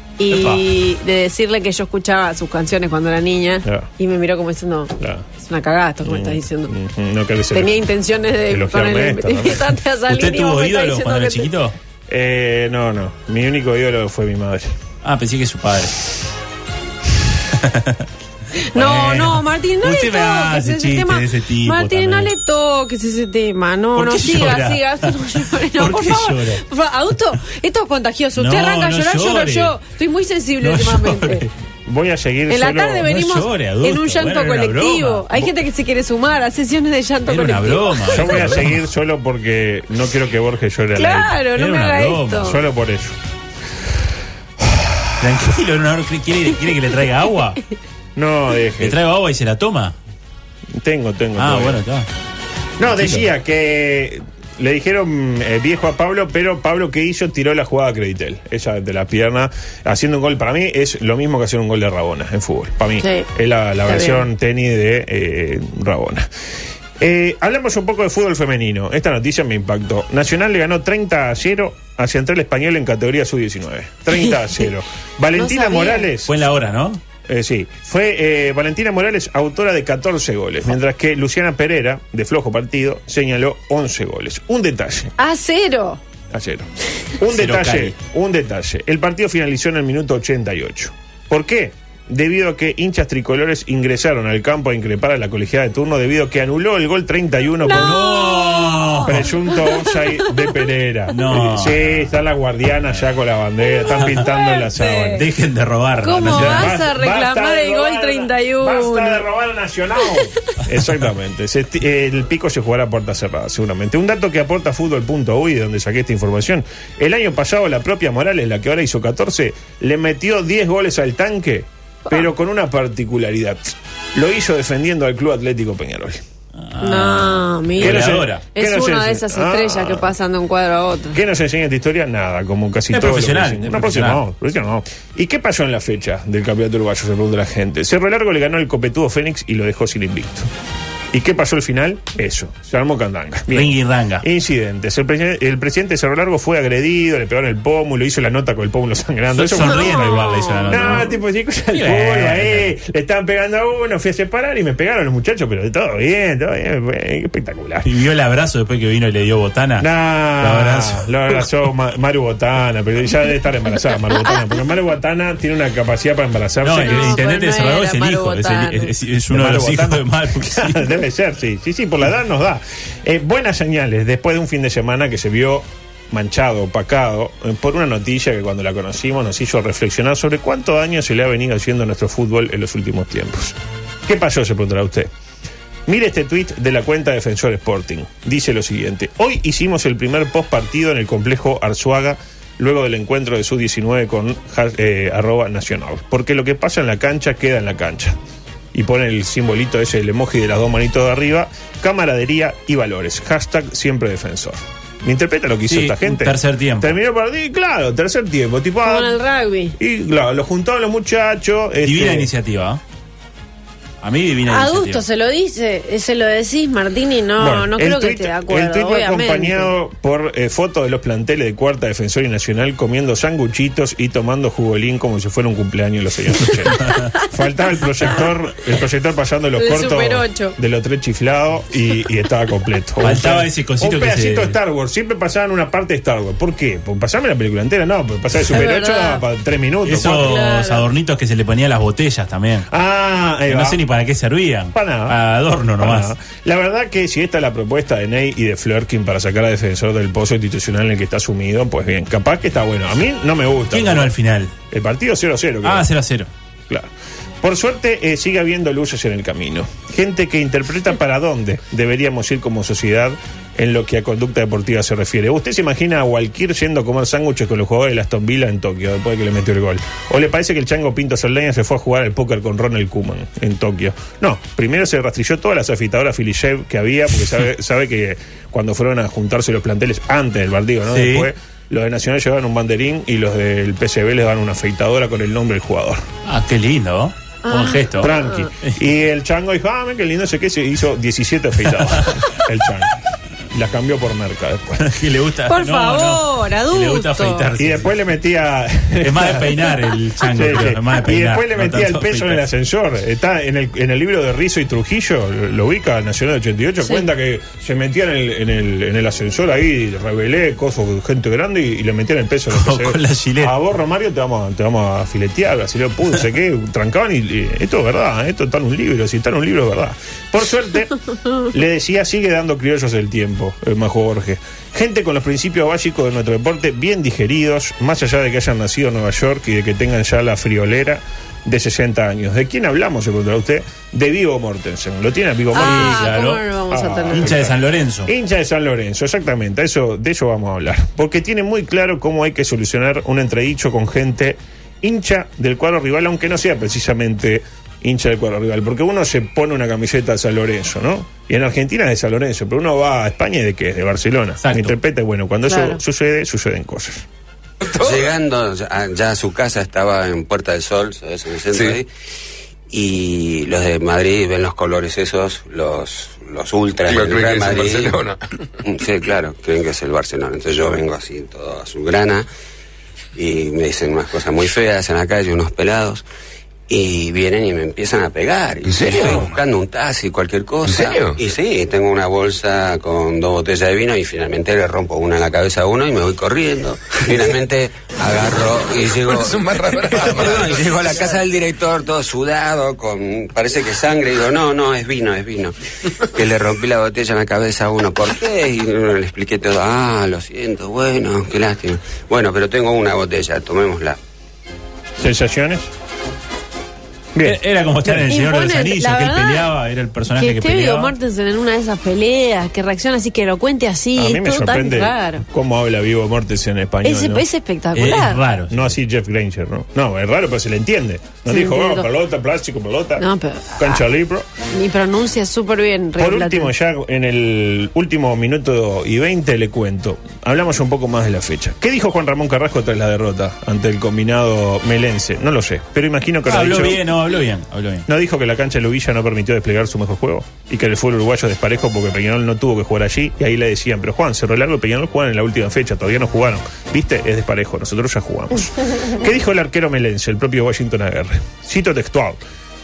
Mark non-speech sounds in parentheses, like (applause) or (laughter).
y de decirle que yo escuchaba sus canciones cuando era niña Claro. y me miró como diciendo, Claro. es una cagada esto que me Mm. estás diciendo. Ujú, Mm, No creo que se- Tenía intenciones de Elogiarme ponerle esta, ¿no? invitarte a salir ¿Usted y vos tuvo me estás ídolos diciendo cuando era que te- chiquito? Eh, no, no. Mi único ídolo fue mi madre. Ah, pensé que su padre. No, Bueno. no, Martín, no Usted le me toques hace ese chistes tema. de ese tipo Martín, no le también. toques ese tema. No, ¿Por no, qué siga, llora? siga. (laughs) Usted no llore, no, ¿Por por, qué favor. llora? Por favor, Augusto, esto es contagioso. Usted No, arranca a no llorar, lloro llore. yo. Estoy muy sensible No últimamente. llore. Voy a seguir En la solo- tarde venimos llore, Augusto. en un llanto Bueno, era una colectivo. broma. Hay gente que se quiere sumar a sesiones de llanto Era una colectivo. broma. Yo voy a seguir solo porque no quiero que Borges llore a la Claro, Era no me una haga broma. vez. esto. Solo por eso. Tranquilo, no, no, ¿quiere, ¿quiere que le traiga agua? No, ¿Le deje. traigo agua y se la toma? Tengo, tengo. Ah, todavía. bueno, está. No, decía que le dijeron eh, viejo a Pablo, pero Pablo que hizo tiró la jugada a Creditel. Esa de la pierna. Haciendo un gol para mí es lo mismo que hacer un gol de Rabona en fútbol. Para mí. Sí. Es la, la Está versión tenis de eh, Rabona. Eh, hablamos un poco de fútbol femenino. Esta noticia me impactó. Nacional le ganó 30 a 0 a Central Español en categoría sub-19. 30 a (laughs) 0. Valentina sabía. Morales. Fue en la hora, ¿no? Eh, sí, fue eh, Valentina Morales autora de 14 goles, mientras que Luciana Pereira, de flojo partido, señaló 11 goles. Un detalle, A cero. a cero. Un Cero detalle, Cali. un detalle. El partido finalizó en el minuto 88. ¿Por qué? Debido a que hinchas tricolores ingresaron al campo a increpar a la colegiada de turno debido a que anuló el gol 31 por Oh. ¡No! presunto offside de Pereira. No. Sí, está la guardiana ya con la bandera, están pintando la sábana. Dejen de robar. ¿Cómo Nacional. va? Vas a Basta- reclamar basta de el gol robar- 31. Basta de robar a Nacional. (laughs) Exactamente. Se esti- el pico se jugará a puerta cerrada, seguramente. Un dato que aporta Fútbol.uy, de donde saqué esta información. El año pasado, la propia Morales, la que ahora hizo 14, le metió 10 goles al tanque, pero con una particularidad. Lo hizo defendiendo al Club Atlético Peñarol. Ah. No, mira. ¿Qué nos- Goleadora. qué Es nos una de ense- esas Ah. estrellas que pasan de un cuadro a otro. ¿Qué nos enseña esta historia? Nada, como casi Es todo. lo que profesional, enseña. es No, profesional. profesional, profesional no. ¿Y qué pasó en la fecha del campeonato uruguayo? Se pregunta la gente. Cerro Largo le ganó el Copetudo Fénix y lo dejó sin invicto. ¿Y qué pasó al final? Eso. Se armó candanga. Bien. Ringirranga. Incidentes. El, presi- el presidente de Cerro Largo fue agredido, le pegaron el pómulo, hizo la nota con el pómulo sangrando. Eso fue- Sonriendo No. igual le hizo la nota, no, ¿no? tipo, sí, cosa del Sí, fútbol, bueno, ahí, le estaban pegando a uno, fui a separar y me pegaron los muchachos, pero todo bien, todo bien, fue espectacular. Y vio el abrazo después que vino y le dio botana. No, Lo abrazó. lo abrazó Ma- Maru Botana, pero ya debe estar embarazada Maru Botana, porque Maru Botana tiene una capacidad para embarazarse. No, que- el pero intendente de no Cerrado era es el Maru hijo. Es, el- Botana. es- es uno de, Maru los hijos Botana. Este- de (laughs) Maru. sí. Debe ser, sí, sí, sí, por la edad nos da. Eh, buenas señales, después de un fin de semana que se vio manchado, opacado, eh, por una noticia que cuando la conocimos nos hizo reflexionar sobre cuánto daño se le ha venido haciendo a nuestro fútbol en los últimos tiempos. ¿Qué pasó? Se preguntará usted. Mire este tuit de la cuenta Defensor Sporting. Dice lo siguiente. Hoy hicimos el primer post partido en el complejo Arzuaga luego del encuentro de su 19 con has- eh, arroba nacional. Porque lo que pasa en la cancha queda en la cancha. Y pone el simbolito ese, el emoji de las dos manitos de arriba, camaradería y valores. Hashtag siempre defensor. ¿Me interpreta lo que hizo Sí, esta un gente? tercer tiempo. Terminó el partido, y claro, tercer tiempo. Tipo, ah, Como en el rugby. y claro, lo juntaron los muchachos. Divina este, iniciativa. ¿eh? A mí divina Adusto iniciativa. se lo dice, eh, se lo decís Martín y no, Bueno, no el creo que tuit- esté de acuerdo. El tuit fue obviamente. acompañado por eh, fotos de los planteles de Cuarta Defensor y Nacional comiendo sanguchitos y tomando jugolín como si fuera un cumpleaños de los señores (laughs) 80. Faltaba el proyector, el proyector pasando los El Super cortos 8. de los tres chiflados y, y estaba completo. Faltaba Un pe- ese cosito Un que pedacito se- de Star Wars. Siempre pasaban una parte de Star Wars. ¿Por qué? Porque pasarme la película entera, no, porque pasar el Super 8 verdad. daba para tres minutos. Esos cuatro. adornitos que se le ponía a las botellas también. Ah, ahí Que no va. sé ni para qué servían. Para nada. Para adorno Para nomás. nada. La verdad que si esta es la propuesta de Ney y de Flerkin para sacar a defensor del pozo institucional en el que está sumido, pues bien, capaz que está bueno. A mí no me gusta. ¿Quién ganó al final? El partido 0-0. creo. Ah, 0 a 0. Claro. Por suerte eh, sigue habiendo luces en el camino. Gente que interpreta para dónde deberíamos ir como sociedad en lo que a conducta deportiva se refiere. ¿Usted se imagina a Walkir yendo a comer sándwiches con los jugadores de Aston Villa en Tokio después de que le metió el gol? ¿O le parece que el chango Pinto Saldaña se fue a jugar al póker con Ronald Koeman en Tokio? No, primero se rastrilló todas las afeitadoras Filishev que había, porque sabe, sabe que cuando fueron a juntarse los planteles antes del partido, ¿no? Sí. Después, los de Nacional llevaban un banderín y los del PSV les daban una afeitadora con el nombre del jugador. Ah, qué lindo. ¿no? Ah. Buen gesto. Tranqui. Y el chango dijo, ah, mira qué lindo, sé qué, se hizo 17 (laughs) afeitados. el chango. La cambió por merca después. (laughs) Que le gusta. Por no, favor, no. Que Le gusta adulto. afeitarse. Y después le metía. (laughs) Es más de peinar el (laughs) chango, Sí, creo, sí. es más de y peinar, después le no metía el tanto peso en el afeitarse. ascensor. Está en el, en el libro de Rizzo y Trujillo, lo, lo ubica Nacional 88, cuenta que se metían en el, en el, en el ascensor ahí, revelé cosas, gente grande y, y le metían el (laughs) peso en el Con- PCB. con la gilet. A vos, Romario, te vamos, a- te vamos a filetear, brasileño, pum, no sé qué, trancaban y, y esto es verdad, ¿eh? esto está en un libro, si está en un libro es verdad. Por suerte, le decía, sigue dando criollos el tiempo, eh, Majo Borges. Gente con los principios básicos de nuestro deporte bien digeridos, más allá de que hayan nacido en Nueva York y de que tengan ya la friolera de 60 años. ¿De quién hablamos, se preguntará usted? De Vivo Mortensen. ¿Lo tiene a Vivo Ah, Mortensen? ¿cómo no lo vamos a tener? Hincha de San Lorenzo. Hincha de San Lorenzo, exactamente, a eso, de eso vamos a hablar. Porque tiene muy claro cómo hay que solucionar un entredicho con gente hincha del cuadro rival, aunque no sea precisamente hincha del cuadro rival. Porque uno se pone una camiseta de San Lorenzo, ¿no? Y en Argentina es de San Lorenzo, pero uno va a España y de qué? De Barcelona. Exacto. Interpreta, y bueno, cuando Claro. eso sucede, suceden cosas. Llegando a- ya a su casa, estaba en Puerta del Sol, ¿sabes? En el centro ahí. Y los de Madrid ven los colores esos, los, los ultras Claro, del creen Real que es el Madrid. Barcelona. Sí, claro, creen que es el Barcelona. Entonces yo vengo así, todo azulgrana, y me dicen unas cosas muy feas en la calle, unos pelados. Y vienen y me empiezan a pegar. Y serio? estoy buscando un taxi, cualquier cosa. serio? Y sí, tengo una bolsa con dos botellas de vino y finalmente le rompo una en la cabeza a uno y me voy corriendo. Finalmente agarro y llego. Es un (laughs) barra brava. No, y llego a la casa del director todo sudado, con parece que sangre, y digo, no, no, es vino, es vino. Que le rompí la botella en la cabeza a uno, ¿por qué? Y le expliqué todo, ah, lo siento, bueno, qué lástima. Bueno, pero tengo una botella, tomémosla. ¿Sensaciones? Era- Era como estar en el Y Señor de los ponen- Anillos, la que él verdad, peleaba, era el personaje Que este que, esté Viggo peleaba. Mortensen en una de esas peleas, que reacciona así, que lo cuente así, a mí es me todo sorprende tan raro. cómo habla Vivo Mortensen en español. Ese ¿no? es espectacular. Es raro. No así Jeff Granger, ¿no? No, es raro, pero se le entiende. No Se le dijo, entiende "Ah, todo. pelota, plástico, pelota, No, pero- ah, cancha libro. Y pronuncia súper bien. Por Regla- último, ya en el último minuto y 20 le cuento. Hablamos un poco más de la fecha. ¿Qué dijo Juan Ramón Carrasco tras la derrota ante el combinado melense? No lo sé, pero imagino que Ah, lo habló dicho- bien, no, habló bien, habló bien. ¿No dijo que la cancha de Lubilla no permitió desplegar su mejor juego? Y que el fútbol uruguayo es desparejo porque Peñarol no tuvo que jugar allí. Y ahí le decían, pero Juan, Cerro Largo y Peñarol juegan en la última fecha, todavía no jugaron. ¿Viste? Es desparejo, nosotros ya (laughs) jugamos. ¿Qué dijo el arquero melense, el propio Washington Aguirre? Cito textual.